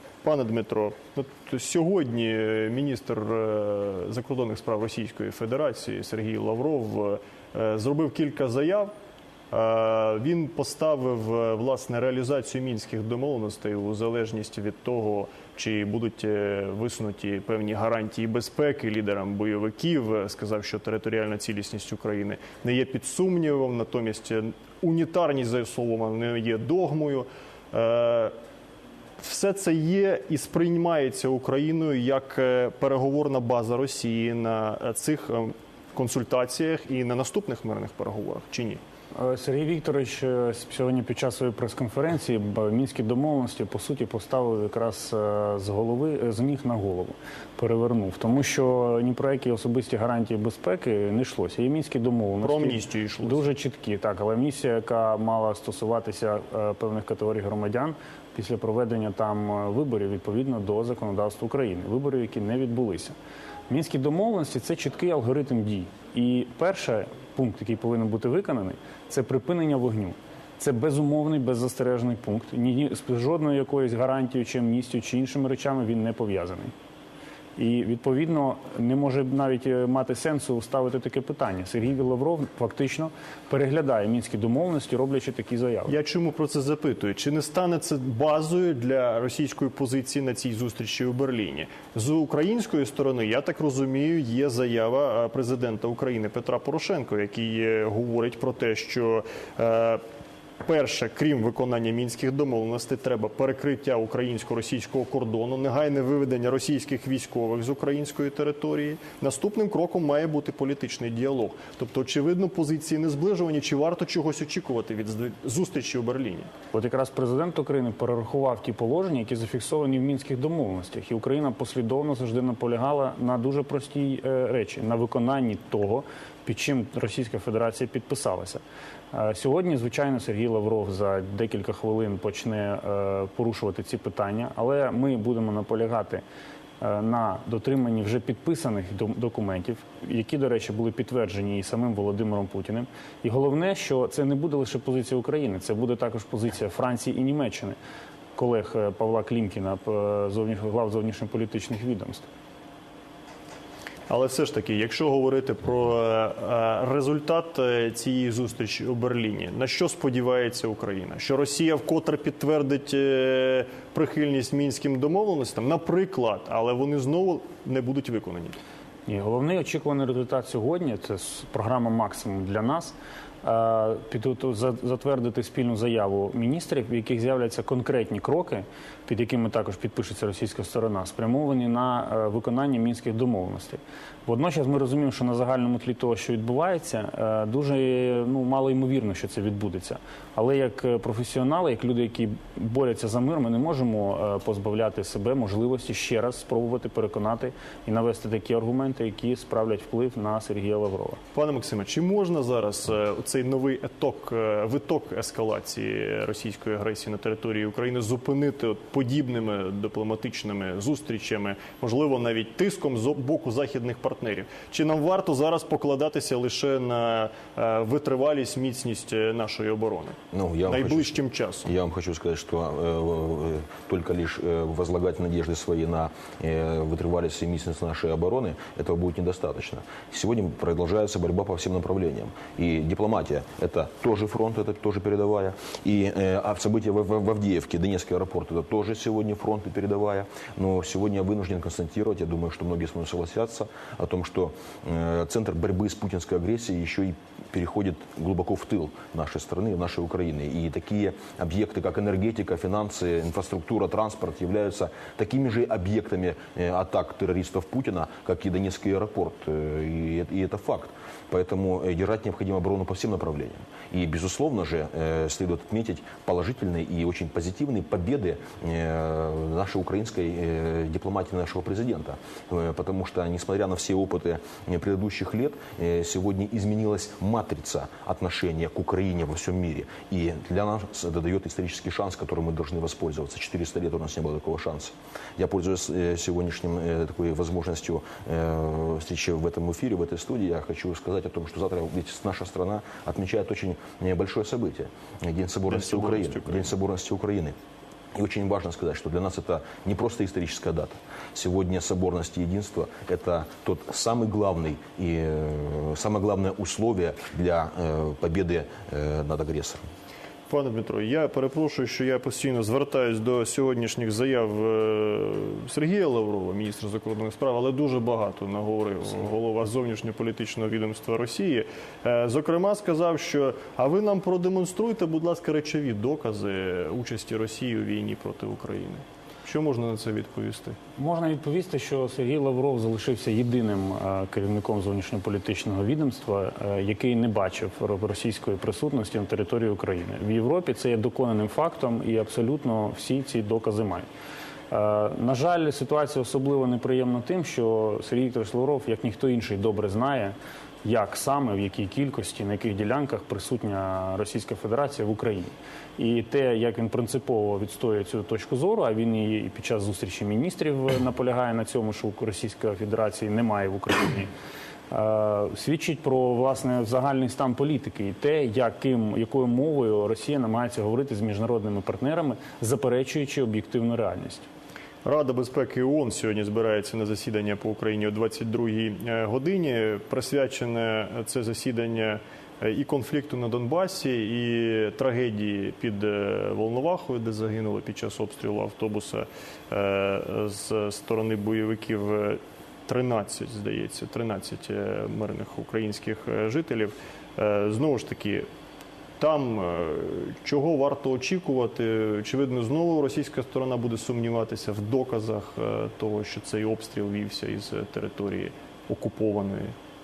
Пане Дмитро, от сьогодні міністр е, закордонних справ Російської Федерації Сергій Лавров е, зробив кілька заяв. Він поставив власне реалізацію мінських домовленостей у залежність від того, чи будуть висунуті певні гарантії безпеки лідерам бойовиків. Сказав, що територіальна цілісність України не є під сумнівом, натомість унітарність за словом не є догмою. Е, все це є і сприймається Україною як е, переговорна база Росії на е, цих е, консультаціях і на наступних мирних переговорах, чи ні? Е, Сергій Вікторович е, сьогодні під час своєї прес-конференції мінські домовленості по суті поставив якраз е, з голови з ніг на голову, перевернув, тому що ні про які особисті гарантії безпеки не йшлося. Є мінські домовленості Про амністію йшлося. дуже чіткі, так але місія, яка мала стосуватися певних категорій громадян після проведення там виборів відповідно до законодавства України, виборів, які не відбулися. Мінські домовленості це чіткий алгоритм дій. І перший пункт, який повинен бути виконаний, це припинення вогню. Це безумовний, беззастережний пункт. Ні, ні з жодною якоюсь гарантією, чи амністю, чи іншими речами він не пов'язаний. І відповідно не може навіть е, мати сенсу ставити таке питання. Сергій Лавров фактично переглядає мінські домовленості, роблячи такі заяви. Я чому про це запитую? Чи не стане це базою для російської позиції на цій зустрічі у Берліні? З української сторони, я так розумію, є заява е, президента України Петра Порошенко, який е, говорить про те, що перше, крім виконання мінських домовленостей, треба перекриття українсько-російського кордону, негайне виведення російських військових з української території. Наступним кроком має бути політичний діалог. Тобто, очевидно, позиції не зближувані. Чи варто чогось очікувати від зустрічі у Берліні? От якраз президент України перерахував ті положення, які зафіксовані в мінських домовленостях, і Україна послідовно завжди наполягала на дуже простій е, речі на виконанні того, під чим Російська Федерація підписалася. Е, Сьогодні, звичайно, Сергій Лавров за декілька хвилин почне е, порушувати ці питання, але ми будемо наполягати е, на дотриманні вже підписаних документів, які, до речі, були підтверджені і самим Володимиром Путіним. І головне, що це не буде лише позиція України, це буде також позиція Франції і Німеччини, колег е, Павла Клімкіна, глав зовнішньополітичних відомств. Але все ж таки, якщо говорити про е, результат е, цієї зустрічі у Берліні, на що сподівається Україна? Що Росія вкотре підтвердить е, прихильність мінським домовленостям, наприклад, але вони знову не будуть виконані. І головний очікуваний результат сьогодні це програма максимум для нас. За- затвердити спільну заяву міністрів, в яких з'являться конкретні кроки, під якими також підпишеться російська сторона, спрямовані на е, виконання мінських домовленостей. Водночас ми розуміємо, що на загальному тлі того, що відбувається, е, дуже ну мало ймовірно, що це відбудеться. Але як е, професіонали, як люди, які борються за мир, ми не можемо позбавляти себе можливості ще раз спробувати переконати і навести такі аргументи, які справлять вплив на Сергія Лаврова. Пане Максиме, чи можна зараз цей новий еток, е, виток ескалації російської агресії на території України зупинити от подібними дипломатичними зустрічами, можливо, навіть тиском з боку західних партнерів? Чи нам варто зараз покладатися лише на е, витривалість, міцність е, нашої оборони ну, я найближчим хочу, часом? Я вам хочу сказати, що э, э, тільки лише э, возлагати надіжди свої на витривалість і міцність нашої оборони, цього буде недостатньо. Сьогодні продовжується боротьба по всім направленням і дипломатия это тоже фронт, это тоже передовая. И э, а события в, в- в Авдеевке, Донецкий аэропорт – это тоже сегодня фронт и передовая. Но сегодня я вынужден констатировать, я думаю, что многие со мной согласятся, о том, что э, центр борьбы с путинской агрессией еще и переходит глубоко в тыл нашей страны, нашей Украины. И такие объекты, как энергетика, финансы, инфраструктура, транспорт, являются такими же объектами э, атак террористов Путина, как и Донецкий аэропорт. Э, и это факт. Поэтому э, держать необходимо оборону по всем направлениям. И, безусловно же, э, следует отметить положительные и очень позитивные победы э, нашей украинской э, дипломатии, нашего президента. Потому что, несмотря на все опыты предыдущих лет, сегодня изменилась матрица отношения к Украине во всем мире. И для нас это дает исторический шанс, которым мы должны воспользоваться. 400 лет у нас не было такого шанса. Я пользуюсь сегодняшним такой возможностью встречи в этом эфире, в этой студии. Я хочу сказать о том, что завтра ведь наша страна отмечает очень большое событие. День соборности, Украины. Украины. День соборности Украины. И очень важно сказать, что для нас это не просто историческая дата. Сегодня соборность и единство – это тот самый главный и э, самое главное условие для э, победы э, над агрессором. Пане Дмитро, я перепрошую, що я постійно звертаюсь до сьогоднішніх заяв е, Сергія Лаврова, міністра закордонних справ, але дуже багато наговорив голова зовнішньополітичного відомства Росії. Е, Зокрема, сказав, що а ви нам продемонструйте, будь ласка, речові докази участі Росії у війні проти України. Що можна на це відповісти? Можна відповісти, що Сергій Лавров залишився єдиним е, керівником зовнішньополітичного відомства, е, який не бачив російської присутності на території України. В Європі це є доконаним фактом, і абсолютно всі ці докази мають. Е, На жаль, ситуація особливо неприємна тим, що Сергій Вікторович Лавров, як ніхто інший, добре знає, як саме, в якій кількості, на яких ділянках присутня Російська Федерація в Україні. І те, як він принципово відстоює цю точку зору, а він і під час зустрічі міністрів наполягає на цьому, що Російської Федерації немає в Україні. е, Свідчить про власне загальний стан політики і те, яким якою мовою Росія намагається говорити з міжнародними партнерами, заперечуючи об'єктивну реальність. Рада безпеки ООН сьогодні збирається на засідання по Україні о 22-й е, годині. Присвячене це засідання е, і конфлікту на Донбасі, і трагедії під е, Волновахою, де загинули під час обстрілу автобуса е, з сторони бойовиків. е, 13, здається, 13 е, мирних українських е, жителів. Е, Знову ж таки, там е, чого варто очікувати? Очевидно, знову російська сторона буде сумніватися в доказах е, того, що цей обстріл вівся із території окупованої.